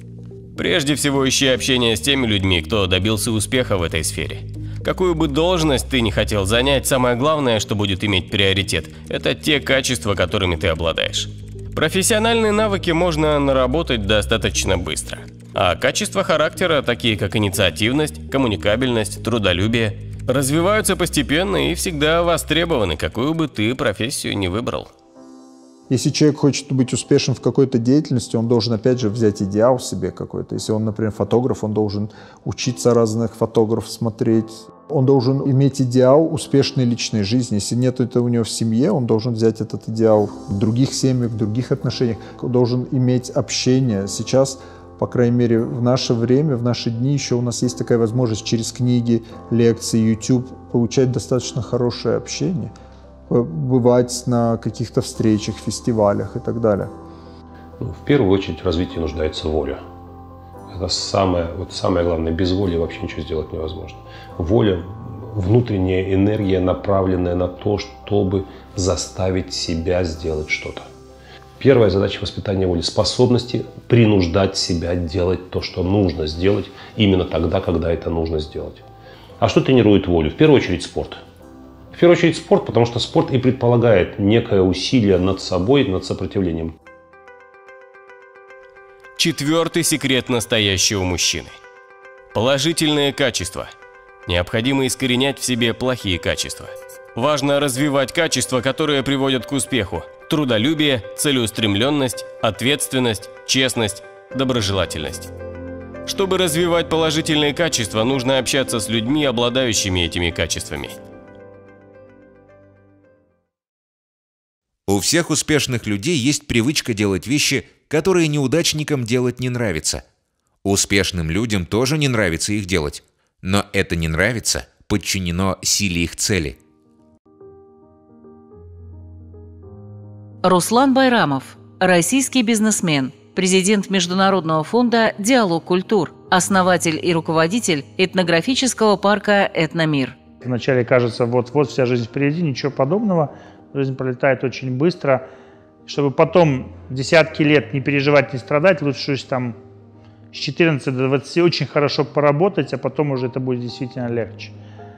Прежде всего, ищи общение с теми людьми, кто добился успеха в этой сфере. Какую бы должность ты не хотел занять, самое главное, что будет иметь приоритет, это те качества, которыми ты обладаешь. Профессиональные навыки можно наработать достаточно быстро. А качества характера, такие как инициативность, коммуникабельность, трудолюбие, развиваются постепенно и всегда востребованы, какую бы ты профессию не выбрал. Если человек хочет быть успешен в какой-то деятельности, он должен, опять же, взять идеал себе какой-то. Если он, например, фотограф, он должен учиться разных фотографов смотреть. Он должен иметь идеал успешной личной жизни. Если нет этого у него в семье, он должен взять этот идеал в других семьях, в других отношениях. Он должен иметь общение. Сейчас по крайней мере, в наше время, в наши дни еще у нас есть такая возможность через книги, лекции, YouTube получать достаточно хорошее общение – бывать на каких-то встречах, фестивалях и так далее? Ну, в первую очередь в развитии нуждается воля. Это самое, вот самое главное. Без воли вообще ничего сделать невозможно. Воля, внутренняя энергия, направленная на то, чтобы заставить себя сделать что-то. Первая задача воспитания воли – способности принуждать себя делать то, что нужно сделать именно тогда, когда это нужно сделать. А что тренирует волю? В первую очередь спорт – первую очередь спорт, потому что спорт и предполагает некое усилие над собой, над сопротивлением. Четвертый секрет настоящего мужчины. Положительные качества. Необходимо искоренять в себе плохие качества. Важно развивать качества, которые приводят к успеху. Трудолюбие, целеустремленность, ответственность, честность, доброжелательность. Чтобы развивать положительные качества, нужно общаться с людьми, обладающими этими качествами – У всех успешных людей есть привычка делать вещи, которые неудачникам делать не нравится. Успешным людям тоже не нравится их делать. Но это не нравится подчинено силе их цели. Руслан Байрамов, российский бизнесмен, президент Международного фонда «Диалог культур», основатель и руководитель этнографического парка «Этномир». Вначале кажется, вот-вот вся жизнь впереди, ничего подобного – Жизнь пролетает очень быстро. Чтобы потом десятки лет не переживать, не страдать, лучше там с 14 до 20 очень хорошо поработать, а потом уже это будет действительно легче.